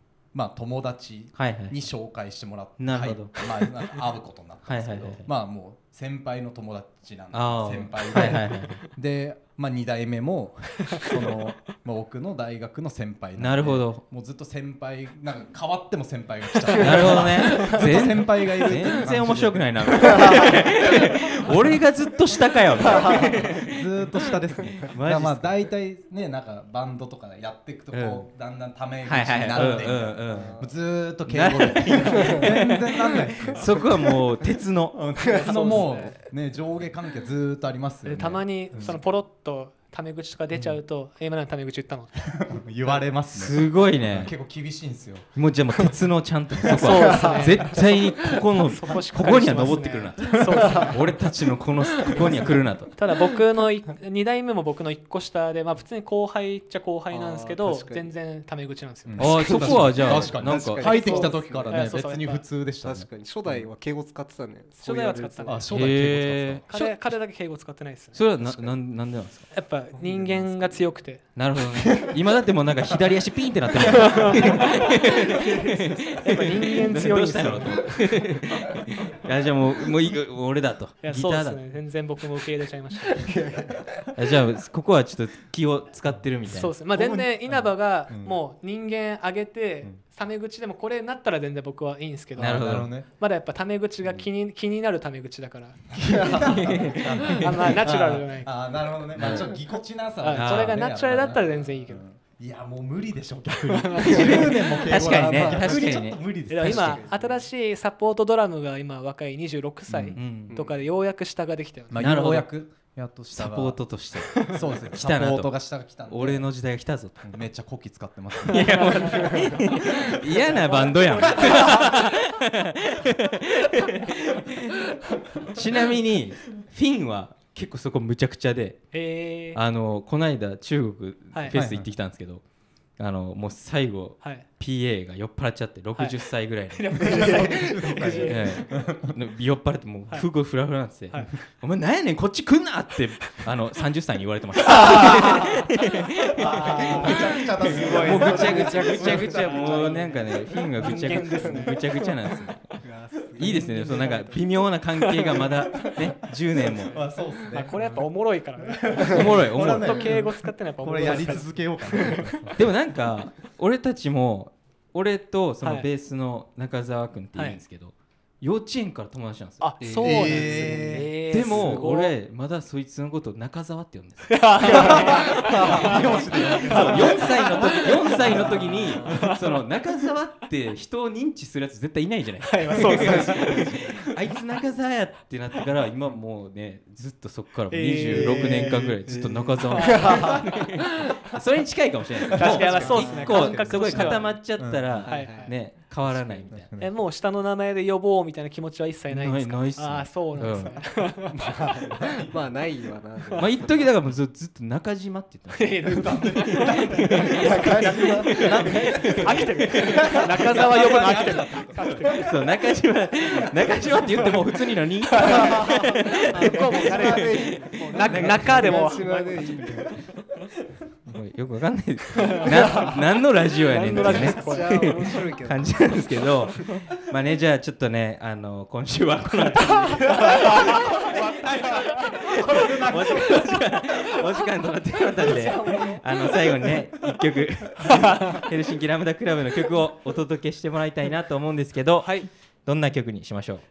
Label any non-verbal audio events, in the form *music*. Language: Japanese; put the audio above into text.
まあ、友達はいはいに紹介してもらって、なるほどはいまあ、会うことになったんですけどはいはいはいはいまあもう先輩の友達なんでああ先輩で,、はいはいはいで、まあ、2代目もその、まあ、僕の大学の先輩んでなるほどもうずっと先輩なんか変わっても先輩が *laughs* 来ちゃうなるほどね *laughs* ずっと全先輩がいるっていう感じで全然面白くないな *laughs* 俺がずっと下かよみたいな *laughs* ずーっと下ですね。マジっすかだからまあ大体ねなんかバンドとかやっていくとこう、だんだんため口はいはいにはいなってみたいな、うんうんうんもうずーっと敬語で全然なんないですよ。そこはもう鉄 *laughs* のそのもうね上下関係ずーっとありますよ、でね。たまにそのポロッとタメ口とか出ちゃうと「え今のタメ口言ったの?」言われますね。すごいね結構厳しいんですよ。もうじゃあもう鉄のちゃんとそこそうではすね絶対にここのそこしっかこりこにはしてますね登ってくるなそうそう俺たちのこのここには来るなとただ僕の2代目も僕の1個下でまあ普通に後輩っちゃ後輩なんですけあーど確かに全然タメ口なんですよ、うんああそこはじゃあ確かになん確かかに入ってきた時からねそう別そうに普通でしたね。確かに初代は敬語使ってたね初代は使ってたあね初代敬語使ってた。彼彼だけ敬語使ってないですねそれはななんなんでなんですかやっぱ人間が強くてなるほどね今だってもうなんか左足ピンってなって *laughs* るやっぱ人間強いんですよどうしたのといやじゃあもうもういい俺だといやギそタうーだですとね全然僕も受け入れちゃいましたあじゃあここはちょっと気を使ってるみたいなそうですねまあ全然稲葉がうんもう人間上げてタメ口でもこれになったら全然僕はいいんですけどなるほどね。まだやっぱタメ口が気に気になるタメ口だ *laughs* から *laughs* あんまナチュラルじゃないあーあーなるほどね。まあちょっとぎこちなさはいあーは。それがナチュラルだったら全然いいけどいやもう無理でしょ逆に10年も敬語だ確かにねまあ逆確かにねちょっと無理いやです今新しいサポートドラムが今若い26歳うんとかでようやく下ができたよね、まなあるほどようやくやっと下サがポートと *laughs* してそうですね来サたなとポートが下が来たんで俺の時代が来たぞとめっちゃコキ使って *laughs* ますいねやもう嫌なバンド *laughs* やんちなみにフィンは結構そこむちゃくちゃでえー、あのこの間中国フはいェス行ってきたんですけど、あのもう最後はい PA が酔っ払っちゃってい60歳ぐらいの、 60ええの酔っ払ってもう服フラフラなんですよ、はいお前なんやねんこっち来んなってあの30歳に言われてましためちゃくちゃだすごもうぐちゃぐちゃぐちゃぐちゃもうなんかねフィンがぐちゃぐちゃぐちゃぐちゃなんですねいいですねそうなんか微妙な関係がまだね10年もまあそうですまあねこれやっぱおもろいからねおもろいおもこれはろねいと敬語使ってないやっぱおこもろれいやり続けようか *laughs* なでもなんか俺たちも俺とそはのいベースの中澤君っていうんですけど、幼稚園から友達なんですよあそうなんですね、えーですもごい *laughs* 俺まだそいつのこと中澤って呼んでるんです容 *laughs* 姿で4歳の時4歳の時にその中澤って人を認知するやつ絶対いないじゃないはいまあそうですねあいつ中澤やってなってから今もうねずっとそこからもうえー26年間ぐらいずっと中澤、 *laughs* それに近いかもしれないです確かにまあそうですね一個感覚すごいとしては固まっちゃったら、はいはい *laughs* ね変わらないみたいえもう下の名前で呼ぼうみたいな気持ちは一切ないんですなかいないっすねああそうなんですね、 *laughs* まあないわななまあ一時だからもうずずっと中島って言って *laughs* 飽きてる中澤呼ぶの飽きてるた *laughs* そう中島中島って言っても普通に *laughs* 何向こうも慣れるもうな中で *laughs* も東村でいいよもうよくわかんないですな何のラジオやねんっていう何のラジオでねすじゃあ面白いけど感じなんですけどまあねじゃあちょっとねあの今週はこの辺りでお時間お時間となってしまったのであの最後にね一 *laughs* 曲ヘルシンキラムダクラブの曲をお届けしてもらいたいなと思うんですけど、どんな曲にしましょう